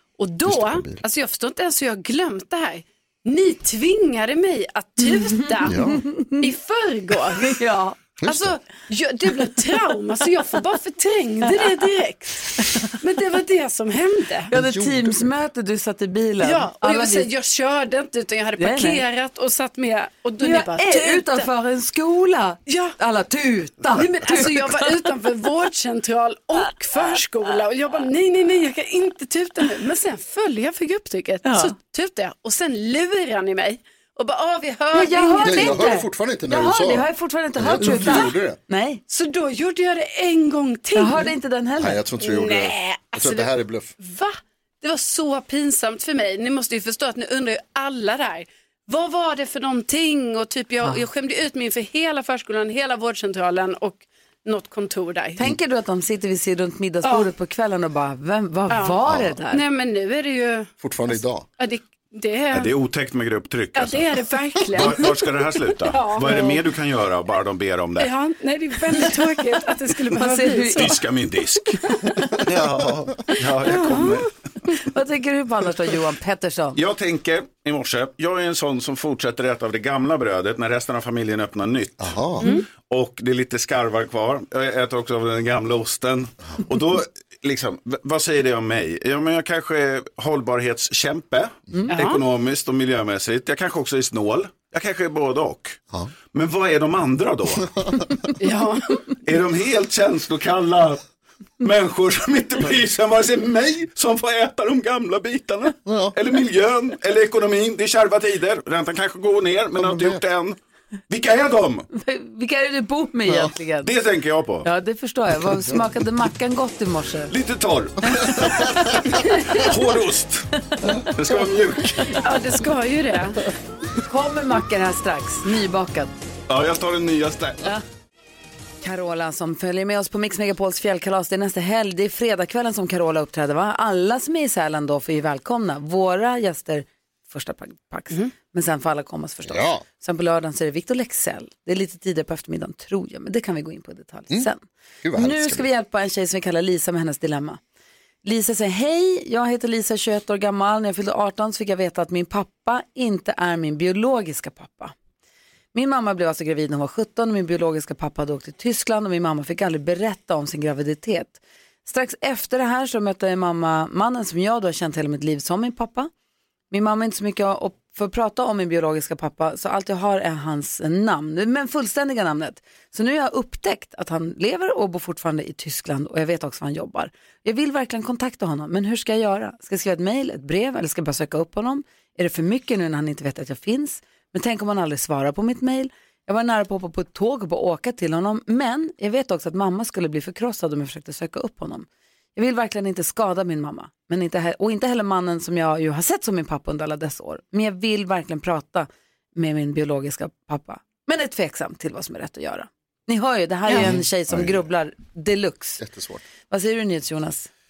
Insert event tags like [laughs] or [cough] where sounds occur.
Och Mm. Just det, då, på bil. alltså jag förstår inte ens hur jag har glömt det här. Ni tvingade mig att tuta [laughs] Ja. i förrgår. Ja. Alltså, jag, det blev trauma så jag får bara förträngde [laughs] det direkt. Men det var det som hände. Vi hade Vad gjorde Teamsmöte, du satt i bilen. Ja, och jag, Alla vill säga, vi- jag körde inte utan jag hade Nej, nej. parkerat och satt med och då ni jag bara är "Tuta." utanför en skola. Ja. Alla tuta. Nej, men alltså jag var utanför vårdcentral [laughs] och förskola och jag bara nej, nej, nej, jag kan inte tuta nu. Men sen följde jag figupptrycket Ja. så tutade jag och sen lurar ni mig och bara, ah, vi hör jag inget." hörde Jag, jag inte. hörde fortfarande inte när jag du sa hörde, jag har det. fortfarande inte Jag hört tror inte du tuta. gjorde det. Nej, Så då gjorde jag det en gång till. jag hörde inte den heller. Nej, jag tror inte du gjorde det. Nej, Jag tror alltså att det det- här är bluff. Va? Det var så pinsamt för mig. Ni måste ju förstå att nu undrar ju alla där. Vad var det för någonting? Och typ jag, jag skämde ut mig inför hela förskolan, hela vårdcentralen och något kontor där. Tänker du att de sitter vid sidan runt middagsbordet på kvällen och bara, vem, vad var det där? Nej men nu är det ju, Fortfarande idag. ja, det, det, Ja, det är otäckt med grupptryck. ja, Alltså. det är det verkligen. Var, var ska det här [laughs] sluta? Vad är det mer du kan göra bara de ber om det? Ja, nej, det är väldigt tråkigt att det skulle behöva ser bli hur- så. Diska min [laughs] disk. ja, ja, jag kommer. Vad tänker du på annars då Johan Pettersson? Jag tänker i morse, jag är en sån som fortsätter äta av det gamla brödet när resten av familjen öppnar nytt. Jaha. Mm. Och det är lite skarvar kvar. Jag äter också av den gamla osten. Och då, liksom, v- vad säger det om mig? Ja, men jag kanske är hållbarhetskämpe, Mm. ekonomiskt och miljömässigt. Jag kanske också är snål. Jag kanske är både och. Ja. Men vad är de andra då? Ja. är de helt känslokalla människor som inte bryr sig om vare sig mig som får äta de gamla bitarna? Ja. Eller miljön, eller ekonomin. Det är kärva tider. Räntan kanske går ner, men jag har inte men- gjort det än. Vilka är de? Vilka är det du bor med egentligen? Det tänker jag på. Ja, det förstår jag. Vad smakade mackan gott i morse? Lite torr. [laughs] Hård ost. Den ska vara mjuk. ja, det ska ju det. Kommer mackan här strax, nybakad. Ja, jag tar den nyaste. Carola som följer med oss på Mix Megapols fjällkalas. Det är nästa helg, det är fredagskvällen som Carola uppträder va? Alla som är i Sälen då får ju välkomna. Våra gäster första pa- pax, Mm. men sen får alla komma förstås. Ja. Sen på lördagen så är det Victor Lexell. Det är lite tidigare på eftermiddagen tror jag, men det kan vi gå in på i detalj sen. Gud, vad härligt nu ska ska bli. vi hjälpa en tjej som vi kallar Lisa med hennes dilemma. Lisa säger hej, jag heter Lisa, 21 år gammal. När jag fyllde 18 så fick jag veta att min pappa inte är min biologiska pappa. Min mamma blev alltså gravid när hon var 17 och min biologiska pappa hade åkt till Tyskland och min mamma fick aldrig berätta om sin graviditet. Strax efter det här så mötte jag mamma mannen som jag då har känt hela mitt liv som min pappa. Min mamma är inte så mycket att för att prata om min biologiska pappa så allt jag har är hans namn, men fullständiga namnet. Så nu har jag upptäckt att han lever och bor fortfarande i Tyskland och jag vet också var han jobbar. Jag vill verkligen kontakta honom, men hur ska jag göra? Ska jag skriva ett mejl, ett brev eller ska jag bara söka upp honom? Är det för mycket nu när han inte vet att jag finns? Men tänk om han aldrig svarar på mitt mejl? Jag var nära på att hoppa på ett tåg och bara åka till honom, men jag vet också att mamma skulle bli förkrossad om jag försökte söka upp honom. Jag vill verkligen inte skada min mamma. Men inte he- och inte heller mannen som jag ju har sett som min pappa under alla dessa år. Men jag vill verkligen prata med min biologiska pappa. Men är tveksam till vad som är rätt att göra. Ni hör ju, det här är ju en tjej som grubblar deluxe. Jättesvårt. Vad säger du Nils Jonas?